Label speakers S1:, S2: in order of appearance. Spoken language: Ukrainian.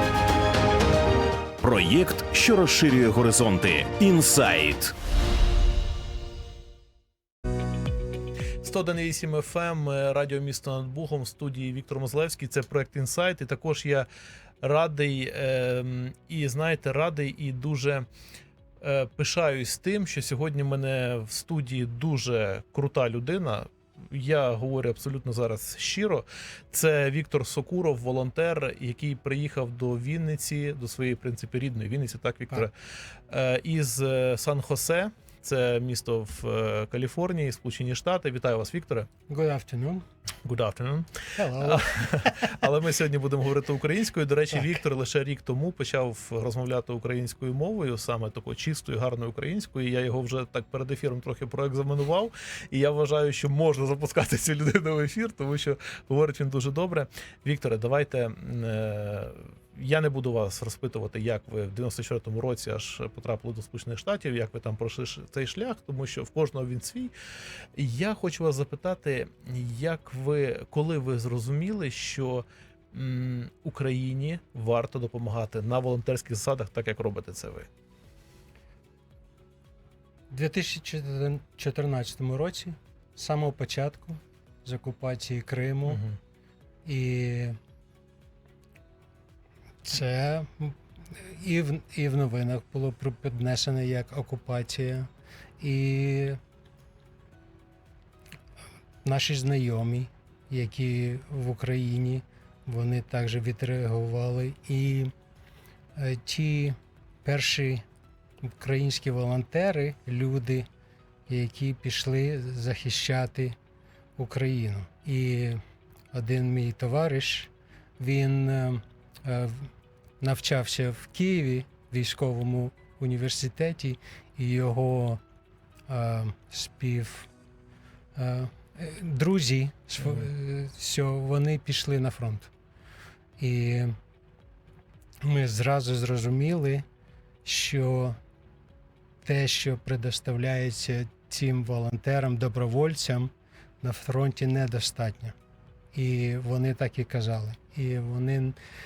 S1: Проєкт, що розширює горизонти. Інсайт.
S2: 101,8 FM, е, радіо місто над Бухом, в студії Віктор Мозлевський. Це проект Інсайт. І також я радий ем, і знаєте, радий і дуже е, пишаюсь тим, що сьогодні в мене в студії дуже крута людина. Я говорю абсолютно зараз щиро. Це Віктор Сокуров, волонтер, який приїхав до Вінниці, до своєї в принципі рідної Вінниці, так, Віктора, Е, із е, Сан-Хосе. Це місто в е, Каліфорнії, Сполучені Штати. Вітаю вас, Вікторе.
S3: Good afternoon.
S2: Good afternoon.
S3: Hello.
S2: Але ми сьогодні будемо говорити українською. До речі,
S3: Так.
S2: Віктор лише рік тому почав розмовляти українською мовою, саме такою чистою, гарною українською. Я його вже так перед ефіром трохи проекзаменував. І я вважаю, що можна запускати цю людину в ефір, тому що говорить він дуже добре. Вікторе, давайте. Я не буду вас розпитувати, як ви в 94-му році аж потрапили до Сполучених Штатів, як ви там пройшли цей шлях, тому що в кожного він свій. Я хочу вас запитати, як ви, коли ви зрозуміли, що м, Україні варто допомагати на волонтерських засадах, так як робите це ви?
S3: У 2014 році, з самого початку, з окупації Криму,
S2: Мгм.
S3: і це і в, і в новинах було піднесено як окупація. І наші знайомі, які в Україні, вони також відреагували. І е, ті перші українські волонтери, люди, які пішли захищати Україну. І один мій товариш, він е, е, навчався в Києві в військовому університеті, і його е, спів е, е, друзі, що вони пішли на фронт. І ми зразу зрозуміли, що те, що предоставляється цим волонтерам, добровольцям на фронті недостатньо. І вони так і казали. І вони